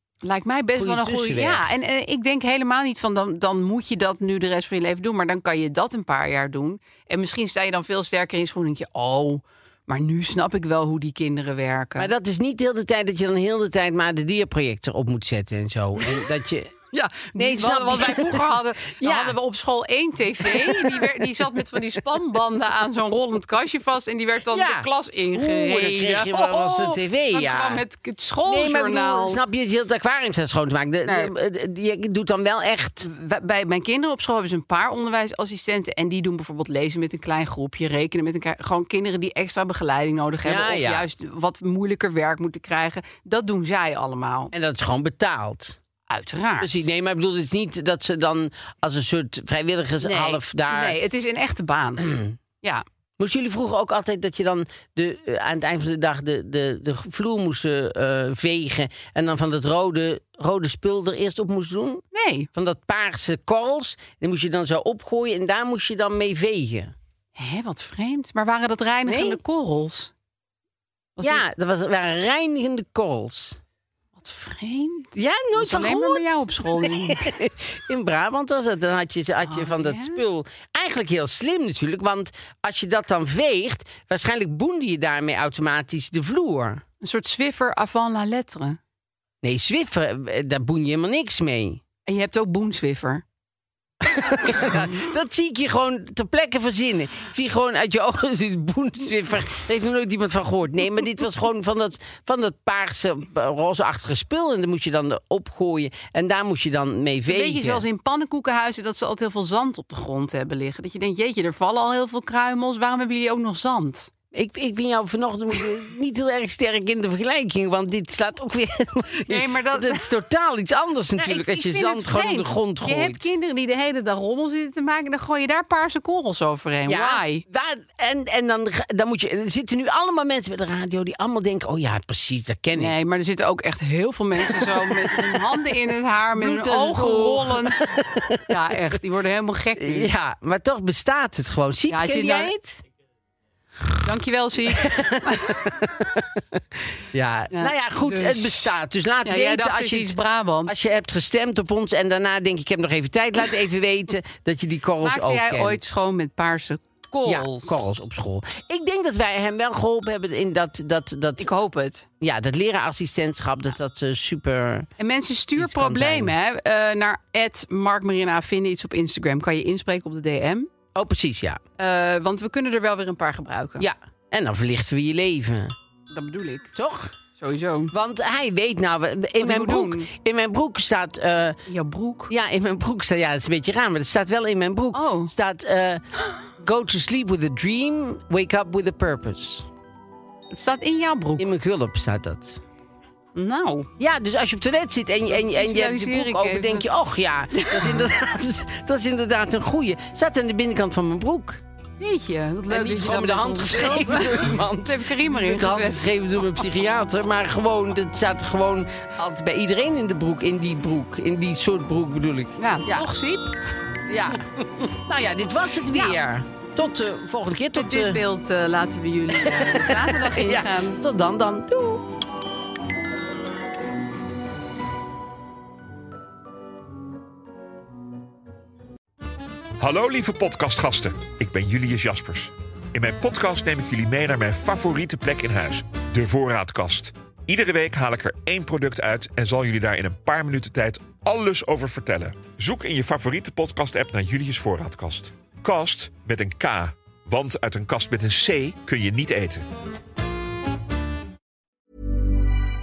lijkt mij best Goeie wel een goede. tussenweg. Ja, en, en ik denk helemaal niet van dan, dan moet je dat nu de rest van je leven doen. Maar dan kan je dat een paar jaar doen. En misschien sta je dan veel sterker in je schoenen. Denk je, oh, maar nu snap ik wel hoe die kinderen werken. Maar dat is niet heel de tijd dat je dan heel de tijd maar de dierproject erop moet zetten en zo. En dat je... Ja, Nee, nee, ik ik snap Wat je. wij vroeger hadden, dan Ja. hadden we op school één tv. En die, werd, die zat met van die spanbanden aan zo'n rollend kastje vast. En die werd dan Ja. de klas ingereden. Oh, Oeh, dan kreeg je wel eens een tv, dan ja. kwam het, het Nee, maar ik bedoel, schooljournaal. snap je dat je het aquarium staat schoon te maken? De- de- de- je doet dan wel echt... Wij- Bij mijn kinderen op school hebben ze een paar onderwijsassistenten. En die doen bijvoorbeeld lezen met een klein groepje, rekenen met een klein- Gewoon kinderen die extra begeleiding nodig hebben. Ja, of ja. juist wat moeilijker werk moeten krijgen. Dat doen zij allemaal. En dat is gewoon betaald. Uiteraard. Dus ik- nee, maar ik bedoel, het is niet dat ze dan als een soort vrijwilligers Nee, half daar... Nee, het is een echte baan. ja. Moesten jullie vroeger ook altijd dat je dan de, eh, aan het eind van de dag de, de, de vloer moest eh, vegen... en dan van dat rode, rode spul er eerst op moest doen? Nee. Van dat paarse korrels. Die moest je dan zo opgooien en daar moest je dan mee vegen. Hé, wat vreemd. Maar waren dat reinigende Nee. korrels? Was ja, die- dat was, waren reinigende korrels. Wat vreemd. Ja, Dat nooit was van alleen maar bij gehoord. jou op school. Lien. In Brabant was dat. Dan had je, had je Oh, van dat ja? spul. Eigenlijk heel slim natuurlijk. Want als je dat dan veegt, waarschijnlijk boende je daarmee automatisch de vloer. Een soort Swiffer avant la lettre. Nee, Zwiffer, eh, daar boen je helemaal niks mee. En je hebt ook boenswiffer. Mm. Dat zie ik je gewoon ter plekke verzinnen. Ik zie gewoon uit je ogen zit boenswiffer. Daar heeft nog nooit iemand van gehoord. Nee, maar dit was gewoon van dat, van dat paarse, eh, rozeachtige spul. En dat moest je dan opgooien. En daar moest je dan mee Een vegen. beetje zoals in pannenkoekenhuizen dat ze altijd heel veel zand op de grond hebben liggen. Dat je denkt, jeetje, er vallen al heel veel kruimels. Waarom hebben jullie ook nog zand? ik, ik vind jou vanochtend eh, niet heel erg sterk in de vergelijking. Want dit slaat ook weer... Nee, maar dat- is totaal iets anders Nou, natuurlijk. ik- als ik je vind zand het gewoon op de vreemd. grond gooit. Je hebt kinderen die de hele dag rommel zitten te maken. En dan gooi je daar paarse korrels overheen. Why? waar- en, en dan, ga- dan moet je... Er zitten nu allemaal mensen bij de radio die allemaal denken... Oh ja, precies, dat ken ik. Nee, maar er zitten ook echt heel veel mensen zo met hun handen in het haar, met Bloed hun uit het ogen oog. rollend. Ja, echt. Die worden helemaal gek nu. Ja, maar toch bestaat het gewoon. Siep, Ja, ken zit jij nou- het? Dankjewel, Siek. Ja. Ja, nou ja, goed, dus- het bestaat. Dus laat Ja, jij weten dacht als dus je, iets Brabant. als je hebt gestemd op ons... en daarna denk ik, ik heb nog even tijd. Laat even weten dat je die korrels Maakte ook jij kent. ooit schoon met paarse korrels? Ja, korrels op school. Ik denk dat wij hem wel geholpen hebben in dat, dat, dat, Ik hoop het. ja, dat leraarassistentschap. Dat dat eh, super... En mensen, stuur Iets kan problemen hè, eh, naar Mark Marina. Vinden iets op Instagram. Kan je inspreken op de DM. Oh, precies, ja. Eh, want we kunnen er wel weer een paar gebruiken. Ja, en dan verlichten we je leven. Dat bedoel ik. Toch? Sowieso. Want hij weet nou... we- In, mijn moet broek, doen. in mijn broek staat... eh, Jouw broek. Ja, in mijn broek staat. Ja, het is een beetje raar, maar het staat wel in mijn broek. Oh. Staat. eh, go to sleep with a dream, wake up with a purpose. Het staat in jouw broek. In mijn gulp staat dat. Nou. Ja, dus als je op het toilet zit en, je- en, je- en je hebt je visualiseer broek ik open, even. denk je: Och ja, dat is inderdaad, dat is inderdaad een goeie. Staat aan de binnenkant van mijn broek. Weet je, wat leuk en dat niet je gewoon dat met de met hand ons geschreven deelt. door iemand. Dat heeft Karim erin Met de hand gezet. geschreven door mijn psychiater. Maar gewoon, dat staat gewoon altijd bij iedereen in de broek. In die broek. In die soort broek bedoel ik. Ja, toch Siep? Ja. nou ja, dit was het weer. Tot de volgende keer. Tot, Nou. Tot dit eh, beeld eh, laten we jullie eh, zaterdag ja, ingaan. tot dan dan. Doei. Hallo lieve podcastgasten, ik ben Julius Jaspers. In mijn podcast neem ik jullie mee naar mijn favoriete plek in huis, de voorraadkast. Iedere week haal ik er één product uit en zal jullie daar in een paar minuten tijd alles over vertellen. Zoek in je favoriete podcast-app naar Julius Voorraadkast. Kast met een K, want uit een kast met een C kun je niet eten.